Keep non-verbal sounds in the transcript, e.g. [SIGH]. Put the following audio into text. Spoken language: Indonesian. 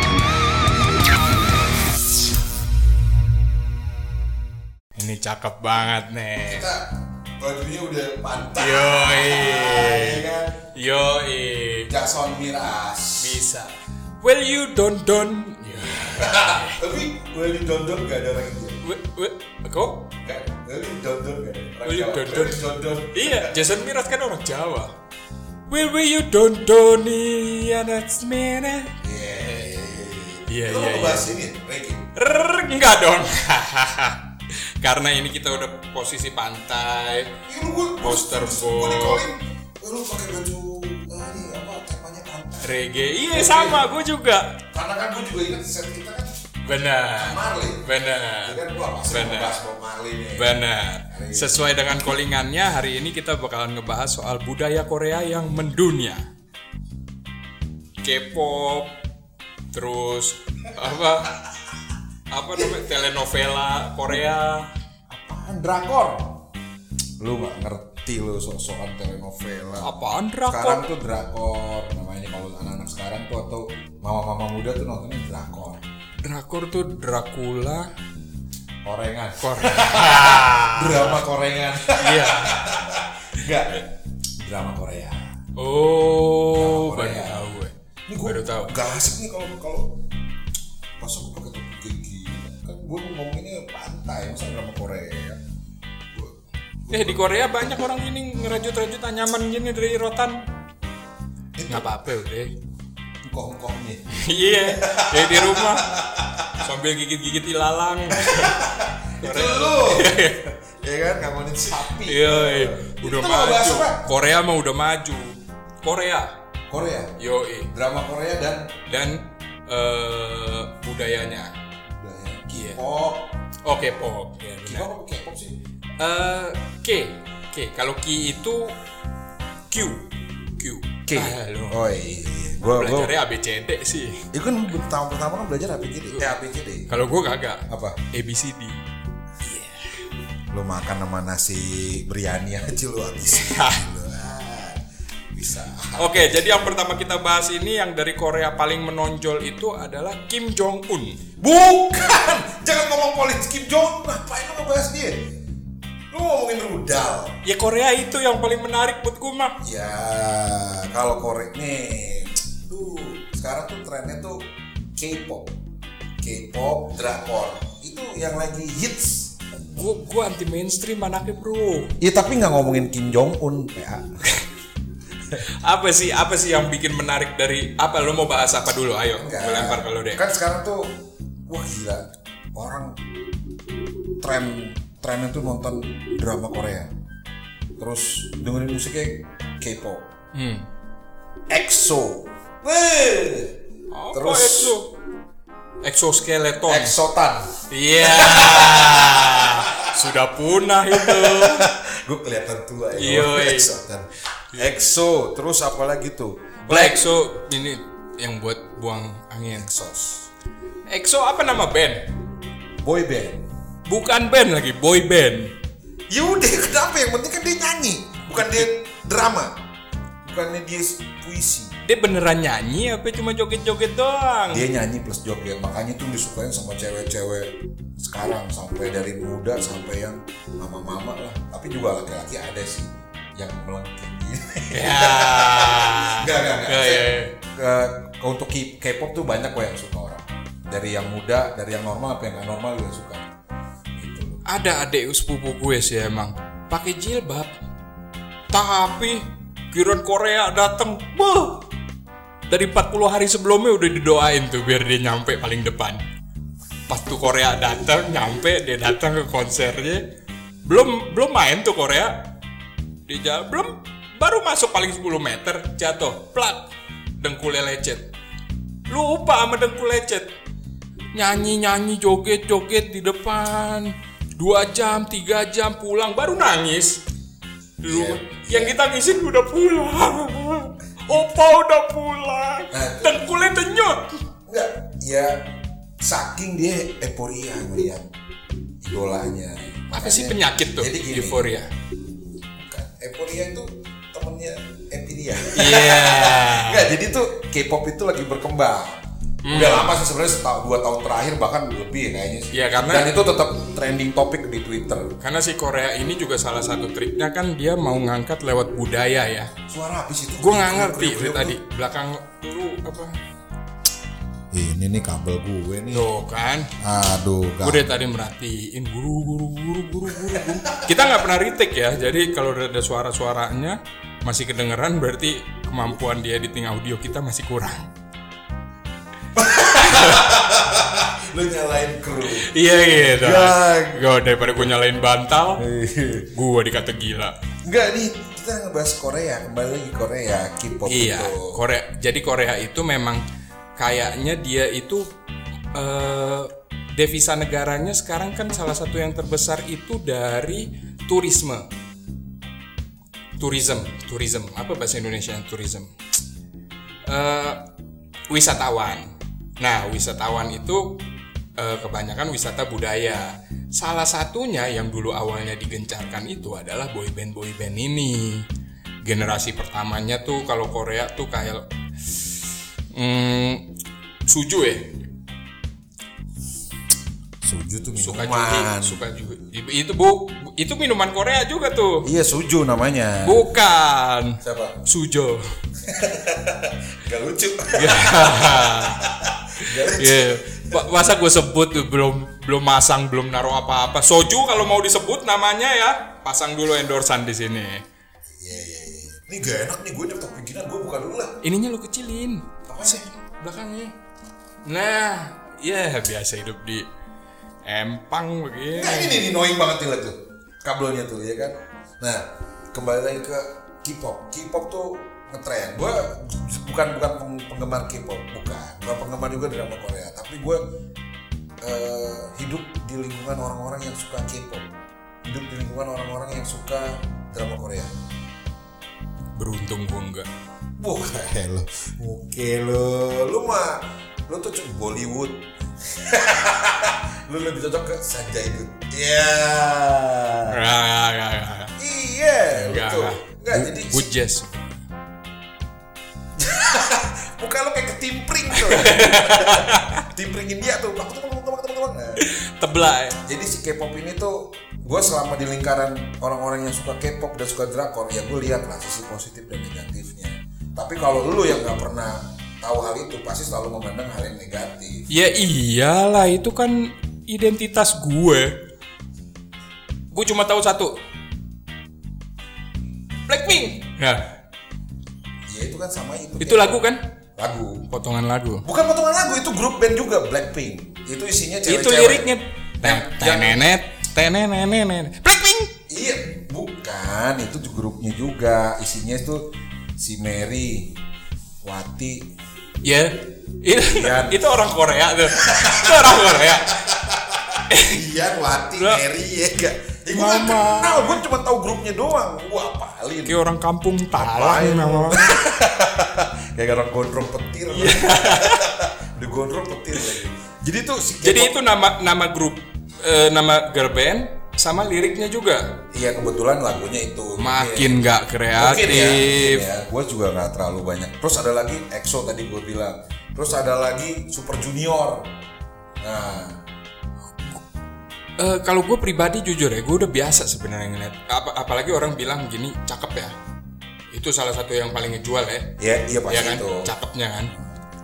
Ini cakep banget nih. kita bajunya udah pantas. Yoi. ya kan? Yoi. Jackson Miras. Bisa. Well you don't don't. Ya. Tapi Willy Dondon gak ada orang India. We- we- Kok? Kan? Willy Dondon gak ada. orang Willy Jawa. Dondon. Willy Dondon. Iya, Jason Miras kan orang Jawa. Will we you don't don't yeah, that's me nah. Iya, iya, Iya, iya. Lu iya, mau iya. bahas ini, Ricky. Rrrr, enggak dong. [LAUGHS] Karena ini kita udah posisi pantai. Ini lu gue Poster Gue boy. dikolin. Lu pakai baju eh, ini apa? Temanya pantai. Reggae. Iya, sama gue juga. Karena kan gue juga ingat set kita kan Benar. Marley. Ya Benar. kan gue pasti mau Benar. bahas Bob Marley nih. Benar. Sesuai dengan callingannya, hari ini kita bakalan ngebahas soal budaya Korea yang mendunia. K-pop, terus apa? Apa namanya? Telenovela Korea. Apaan drakor? Lu gak ngerti lu sok-sokan telenovela. Apaan Sekarang drakor? tuh drakor namanya kalau anak-anak sekarang tuh atau mama-mama muda tuh nontonnya drakor. Drakor tuh Dracula Korengan. Korea. [LAUGHS] drama korengan. [LAUGHS] Iya. Enggak. Drama Korea. Oh, Korea. baru tahu gue. Ini gua Baru tahu. Gak asik nih kalau kalau masa gue pakai topi kayak gini kan gue ngomonginnya pantai masa drama Korea. Gua- Eh di Korea banyak orang ini ngerajut-rajut anyaman gini dari rotan. Itu Nggak apa-apa udah. engkoh-engkohnya. [LAUGHS] Iya, kayak di rumah sambil gigit-gigit [LAUGHS] ilalang. Itu [LAUGHS] lu. ya kan ngomongin sapi. Iya, iya. udah Kita mau bahas maju. apa? Korea mah udah maju. Korea, Korea. yoi. Drama Korea dan Dan eh, budayanya. budaya Iya. K-pop. Oke, pop. Ya, benar. K-pop apa K-pop sih? eh K. K. Kalau K itu Q. Q. Ah, K. ya? lo. Oh iya. Gua gua Belajarnya ABCD sih. itu kan pertama pertama kan belajar APCD. Eh APCD. Kalau gue kagak. Apa? ABCD. Lu makan sama nasi biryani aja [LAUGHS] lu habis. Lu, ah, Bisa. Oke, jadi yang pertama kita bahas ini yang dari Korea paling menonjol itu adalah Kim Jong Un. Bukan. Jangan ngomong politik Kim Jong. Ngapain lu ngebahas dia? Lu ngomongin rudal. Ya Korea itu yang paling menarik buat gue mah. Ya, kalau korek nih, tuh sekarang tuh trennya tuh K-pop, K-pop, drakor itu yang lagi hits. Gue gue anti mainstream anaknya bro. Ya tapi nggak ngomongin Kim Jong Un, PA. Apa sih apa sih yang bikin menarik dari apa lo mau bahas apa dulu? Ayo, gue lempar kalau deh. Kan sekarang tuh, wah gila, orang tren trennya tuh nonton drama Korea, terus dengerin musiknya K-pop, Hmm. EXO, Weh. Apa terus EXO? Exoskeleton. EXO-tan. Iya. Sudah punah [LAUGHS] itu. gue kelihatan tua ya Iya, kalau iya. [LAUGHS] EXO kan. EXO terus apa lagi tuh Black EXO ini yang buat buang angin. EXOs EXO apa nama band? boy band Bukan band lagi, boy band. yaudah kenapa yang penting kan dia nyanyi bukan dia drama bukannya dia puisi Dia beneran nyanyi apa cuma joget-joget doang? dia nyanyi plus joget makanya tuh disukain sama cewek-cewek sekarang sampai dari muda sampai yang mama-mama lah tapi juga laki-laki ada sih yang melengking [LAUGHS] gini Ya. Enggak, enggak, enggak. Ya, ya, ya. Ke- ke- untuk K- K-pop tuh banyak kok yang suka orang dari yang muda dari yang normal apa yang nggak normal juga suka gitu Ada adik sepupu gue sih emang pakai jilbab. Tapi kiran Korea dateng, beuh. Dari 40 hari sebelumnya udah didoain tuh biar dia nyampe paling depan. Pas tuh Korea datang, nyampe dia datang ke konsernya. Belum belum main tuh Korea. Dia jalan, belum baru masuk paling 10 meter jatuh plak dengkulnya lecet lupa sama dengkul lecet nyanyi nyanyi joget joget di depan dua jam tiga jam pulang baru nangis di rumah Iya. yang kita ngisin udah pulang opa udah pulang Nah. dengkulnya tenyut Enggak, ya saking dia euforia ngeliat idolanya Apa Makanya- sih penyakit tuh jadi gini, [LAUGHS] euforia? bukan. euforia itu temennya Epidia Iya. Enggak, jadi tuh K-pop itu lagi berkembang. Hmm. Udah lama sih sebenarnya setahun dua tahun terakhir bahkan lebih kayaknya sih. Iya, karena- dan itu tetap trending topik di Twitter. Karena si Korea ini juga salah satu triknya kan dia mau ngangkat lewat budaya ya. Suara habis itu. Gue nggak ngerti Kriuk, itu kriuk, tadi kriuk. belakang lu apa? Ini nih kabel gue nih. Tuh kan. Aduh, Gue dari tadi merhatiin guru guru guru guru guru. guru. Kita nggak pernah retake ya. Jadi kalau udah ada suara-suaranya masih kedengeran berarti kemampuan dia editing audio kita masih kurang. Lu nyalain kru. Iya gitu. Ya. Gue daripada gue nyalain bantal, gue dikata gila. Enggak nih, kita ngebahas Korea, kembali lagi Korea, K-pop Iya, itu. Korea. Jadi Korea itu memang kayaknya dia itu eh, devisa negaranya sekarang kan salah satu yang terbesar itu dari turisme. Tourism, tourism. Apa bahasa Indonesia tourism? Eh, wisatawan. Nah, wisatawan itu eh, kebanyakan wisata budaya. Salah satunya yang dulu awalnya digencarkan itu adalah boyband boyband ini. Generasi pertamanya tuh kalau Korea tuh kayak hmm, suju ya Suju tuh suka minuman. juhi suka juhi itu bu itu minuman Korea juga tuh Iya, Suju namanya. bukan Siapa? sujo [LAUGHS] Gak lucu. Ya. Iya. Ma- Masa gue sebut tuh, belum belum masang, belum naruh apa-apa. Soju kalau mau disebut namanya ya, pasang dulu endorsan di sini. Iya, iya, iya. Ini gak enak nih, gue daftar pinggiran, gue buka dulu lah. Ininya lu kecilin. Apaan? Se- Belakangnya. Nah, ya biasa hidup di empang Nah begini. ini nih annoying banget nih liat tuh kabelnya tuh ya kan. Nah kembali lagi ke K-pop. K-pop tuh ngetren. Gue bukan bukan peng- penggemar K-pop, bukan. Gue penggemar juga drama Korea. Tapi gue eh, hidup di lingkungan orang-orang yang suka K-pop. Hidup di lingkungan orang-orang yang suka drama Korea. Beruntung gue enggak. Oke lo, oke lo, lu mah lu tuh cuma Bollywood. [LAUGHS] lu lebih cocok ke Sanjay Dutt. Iya. Nah, ya, ya, ya. Iya, Enggak, betul. enggak. Enggak, jadi Good jazz. muka lo kayak ketimpring [LAUGHS] tuh. Timpring India tuh. Aku tuh teman-teman teman-teman. Nah, Tebla ya. jadi si K-pop ini tuh gue selama di lingkaran orang-orang yang suka K-pop dan suka drakor ya gue lihat lah sisi positif dan negatifnya. Tapi kalau lu yang nggak pernah tahu hal itu pasti selalu memandang hal yang negatif. Ya iyalah itu kan identitas gue. Gue cuma tahu satu. Blackpink. Ya, Ya itu kan sama itu. itu lagu kan? Lagu. Potongan lagu. Bukan potongan lagu itu grup band juga Blackpink. Itu isinya Itu cewek-cewek. liriknya. Yang- yang- Tenenet, tenenenenet. Blackpink. Iya, bukan. Itu di grupnya juga. Isinya itu si Mary, Wati. Ya. Itu, Ian. [LAUGHS] itu orang Korea tuh. itu orang Korea. Iya, Wati, Lah. Mary ya enggak. Ya, gue nggak Mama. kenal, gue cuma tahu grupnya doang. Gua apalin. Kayak orang kampung talang nama. Kayak orang gondrong petir. Iya. [LAUGHS] Udah gondrong petir lagi. Jadi tuh si [LAUGHS] Jadi K-pop- itu nama nama grup eh, nama girl band sama liriknya juga. Iya kebetulan lagunya itu. Makin gak kreatif. Iya. Mungkin ya, mungkin ya. Gue juga nggak terlalu banyak. Terus ada lagi EXO tadi gue bilang. Terus ada lagi Super Junior. Nah, Eh, kalau gue pribadi jujur ya, gue udah biasa sebenarnya ngeliat. Apa- apalagi orang bilang gini, cakep ya. Itu salah satu yang paling ngejual ya. ya iya pasti ya kan, itu. cakepnya kan.